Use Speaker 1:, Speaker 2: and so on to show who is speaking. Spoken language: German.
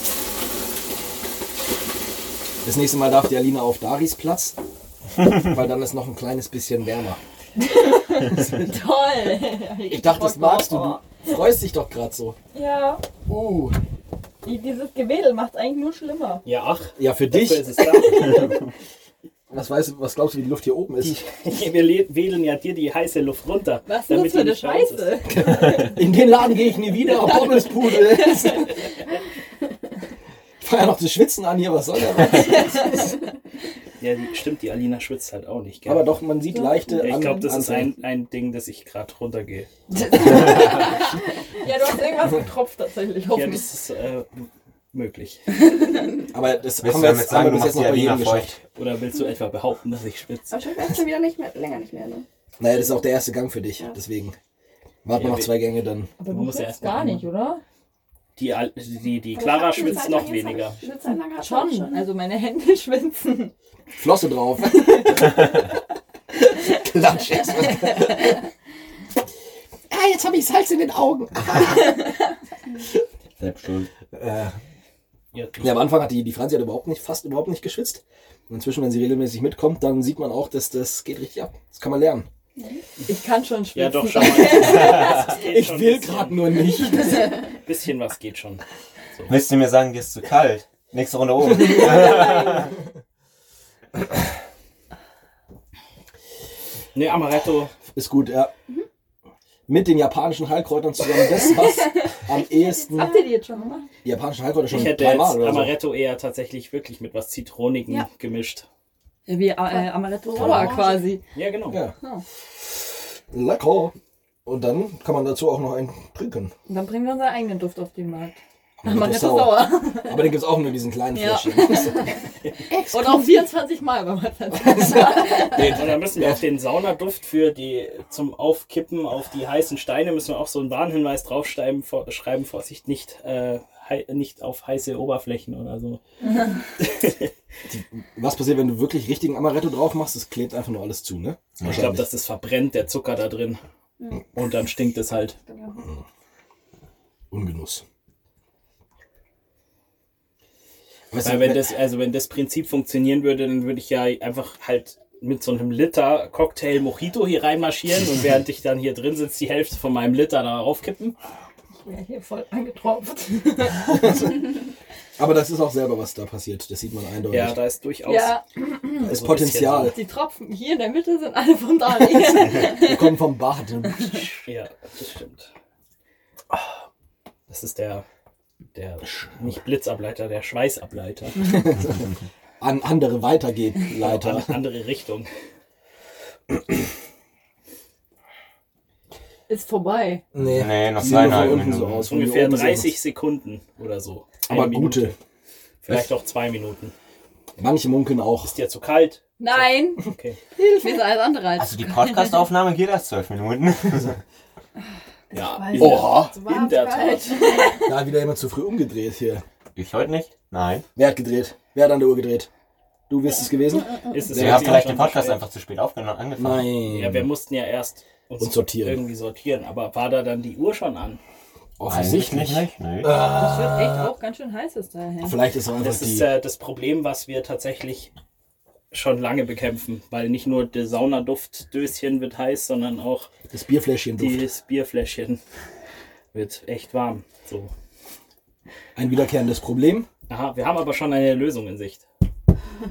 Speaker 1: Das nächste Mal darf die Alina auf Daris Platz, weil dann ist noch ein kleines bisschen wärmer.
Speaker 2: Toll.
Speaker 1: Ich dachte, das magst du. Du freust dich doch gerade so.
Speaker 2: Ja,
Speaker 3: Oh.
Speaker 1: Uh,
Speaker 2: die- dieses Gewedel macht eigentlich nur schlimmer.
Speaker 3: Ja, ach.
Speaker 1: ja, für
Speaker 3: Dafür
Speaker 1: dich.
Speaker 3: ist es da.
Speaker 1: Was, weißt, du- was glaubst du, wie die Luft hier oben ist?
Speaker 3: Wir le- wedeln ja dir die heiße Luft runter.
Speaker 2: Was ist das für
Speaker 3: die
Speaker 2: eine
Speaker 3: nicht bei uns ist.
Speaker 2: Scheiße?
Speaker 1: In den Laden gehe ich nie wieder, auf Pommespudel. Ich fange ja noch zu schwitzen an hier, was soll das?
Speaker 3: Ja, die, stimmt, die Alina schwitzt halt auch nicht, gell?
Speaker 1: Aber doch, man sieht leichte
Speaker 3: Ja, ich
Speaker 1: An-
Speaker 3: glaube, das ist
Speaker 1: Anzeichen.
Speaker 3: ein, ein Ding, das ich gerade runtergehe.
Speaker 2: Ja, du hast irgendwas getropft tatsächlich auf
Speaker 3: Ja,
Speaker 2: mich.
Speaker 3: das ist äh, m- möglich.
Speaker 1: Aber das
Speaker 4: Willst
Speaker 1: haben
Speaker 4: du
Speaker 1: wir
Speaker 4: damit
Speaker 1: jetzt, haben
Speaker 4: sagen,
Speaker 1: wir
Speaker 4: du
Speaker 1: bis jetzt
Speaker 4: machst
Speaker 1: noch
Speaker 4: die
Speaker 1: bei
Speaker 4: Alina
Speaker 1: jedem geschafft.
Speaker 4: feucht?
Speaker 3: Oder willst du etwa behaupten, dass ich schwitze?
Speaker 5: Aber schon merkst du wieder nicht mehr, länger nicht mehr. Ne?
Speaker 1: Naja, das ist auch der erste Gang für dich, deswegen. Warten wir
Speaker 3: Ja,
Speaker 1: noch
Speaker 3: wir-
Speaker 1: zwei Gänge dann.
Speaker 2: Aber
Speaker 3: Man
Speaker 2: du
Speaker 3: muss ja
Speaker 2: schwitzt
Speaker 3: erst mal
Speaker 2: gar nicht, oder?
Speaker 3: Die, Al- die, die Clara schwitzt noch weniger.
Speaker 2: Schon, also meine Hände schwitzen.
Speaker 1: Flosse drauf. Klatsch. ah, jetzt habe ich Salz in den Augen.
Speaker 4: Selbst schuld.
Speaker 1: Äh,
Speaker 3: Ja,
Speaker 1: ja, am Anfang hat die, die Franzi hat überhaupt nicht, fast überhaupt nicht geschwitzt. Und inzwischen, wenn sie regelmäßig mitkommt, dann sieht man auch, dass das geht richtig ab. Das kann man lernen.
Speaker 2: Ich kann schon schwitzen.
Speaker 3: ja doch, schau mal. Das geht
Speaker 1: Ich
Speaker 3: schon
Speaker 1: will
Speaker 3: ein bisschen.
Speaker 1: gerade nur nicht.
Speaker 3: Bisschen was geht schon.
Speaker 4: Willst du mir sagen, dir ist zu kalt? Nächste Runde oben.
Speaker 3: Ne, Amaretto.
Speaker 1: Ist gut, ja. Mit den japanischen Heilkräutern zusammen das, was am ehesten.
Speaker 2: Habt ihr die jetzt schon gemacht?
Speaker 1: Die japanischen Heilkräuter schon
Speaker 3: Ich hätte jetzt
Speaker 1: dreimal oder so.
Speaker 3: Amaretto eher tatsächlich wirklich mit was Zitronigen
Speaker 5: Ja.
Speaker 3: gemischt.
Speaker 2: Ja, Wie äh, Amaretto Sauer
Speaker 5: Orange.
Speaker 2: quasi.
Speaker 3: Ja, genau.
Speaker 1: Ja.
Speaker 2: Ja.
Speaker 1: Lecker. Und dann kann man dazu auch noch einen trinken.
Speaker 2: Und dann bringen wir unseren eigenen Duft auf den Markt.
Speaker 1: Amaretto
Speaker 2: Amaretto
Speaker 1: sauer.
Speaker 2: sauer.
Speaker 1: Aber den gibt's auch nur in diesen kleinen
Speaker 2: Ja.
Speaker 1: Fläschchen.
Speaker 2: Und auch 24 Mal beim Mathe.
Speaker 3: Und dann Also müssen wir auf den Saunaduft für die zum Aufkippen auf die heißen Steine müssen wir auch so einen Warnhinweis draufschreiben, vor, schreiben, Vorsicht, nicht, äh, hei- nicht auf heiße Oberflächen oder so.
Speaker 1: Was passiert, wenn du wirklich richtigen Amaretto drauf machst? Es klebt einfach nur alles zu, ne?
Speaker 3: Ich glaube, dass das verbrennt, der Zucker da drin. Und dann stinkt es halt.
Speaker 1: Ungenuss. Weißt äh,
Speaker 3: Weil wenn das, also wenn das Prinzip funktionieren würde, dann würde ich ja einfach halt mit so einem Liter Cocktail Mojito hier reinmarschieren und während ich dann hier drin sitze, die Hälfte von meinem Liter da raufkippen.
Speaker 2: Ja, hier voll angetropft.
Speaker 1: aber das ist auch selber, was da passiert. Das sieht man eindeutig.
Speaker 3: Ja, da ist durchaus.
Speaker 2: Ja,
Speaker 1: da ist
Speaker 3: so ein
Speaker 1: Potenzial.
Speaker 2: die Tropfen hier in der Mitte sind alle von Dani.
Speaker 1: Wir kommen vom Bad.
Speaker 3: Ja, das stimmt. Das ist der, der nicht Blitzableiter, der Schweißableiter.
Speaker 1: An andere weitergeben, Leiter.
Speaker 3: An- Andere Richtung.
Speaker 2: Ist vorbei.
Speaker 4: Nee, noch
Speaker 1: Die sehen nur von
Speaker 4: zweieinhalb
Speaker 1: unten
Speaker 4: Minuten.
Speaker 1: So aus, von
Speaker 3: Ungefähr
Speaker 1: oben sehen wir
Speaker 3: 30 Sekunden oder so.
Speaker 1: es. Aber
Speaker 3: Eine Minute.
Speaker 1: gute.
Speaker 3: Vielleicht auch zwei Minuten.
Speaker 1: Manche munkeln auch.
Speaker 3: Ist dir zu kalt?
Speaker 2: Nein,
Speaker 3: Okay.
Speaker 2: wir sind alles andere als.
Speaker 4: Also die Podcast-Aufnahme geht erst zwölf Minuten.
Speaker 3: Ja,
Speaker 5: weiß
Speaker 3: in der,
Speaker 1: Oha,
Speaker 3: in der Tat.
Speaker 1: da hat wieder jemand zu früh umgedreht hier.
Speaker 4: Ich heute nicht? Nein.
Speaker 1: Wer hat gedreht? Wer hat an der Uhr gedreht? Du bist es gewesen?
Speaker 3: Ist es
Speaker 4: Sie
Speaker 3: jetzt
Speaker 4: haben vielleicht
Speaker 3: schon
Speaker 4: den Podcast
Speaker 3: verstellt?
Speaker 4: einfach zu spät aufgenommen angefangen.
Speaker 1: Nein.
Speaker 3: Ja, wir mussten ja erst uns
Speaker 1: Und sortieren.
Speaker 3: irgendwie sortieren, aber war da dann die Uhr schon an?
Speaker 1: Offensichtlich.
Speaker 4: nicht. Nee.
Speaker 2: Das wird echt auch ganz schön heiß ist daher.
Speaker 1: Vielleicht ist es einfach
Speaker 3: Das
Speaker 1: Also die.
Speaker 3: ist äh, das Problem, was wir tatsächlich schon lange bekämpfen, weil nicht nur der Saunaduftdöschen wird heiß, sondern auch
Speaker 1: das Bierfläschchen Duft.
Speaker 3: dieses Bierfläschchen wird echt warm. So.
Speaker 1: Ein wiederkehrendes Problem.
Speaker 3: Aha, wir haben aber schon eine Lösung in Sicht.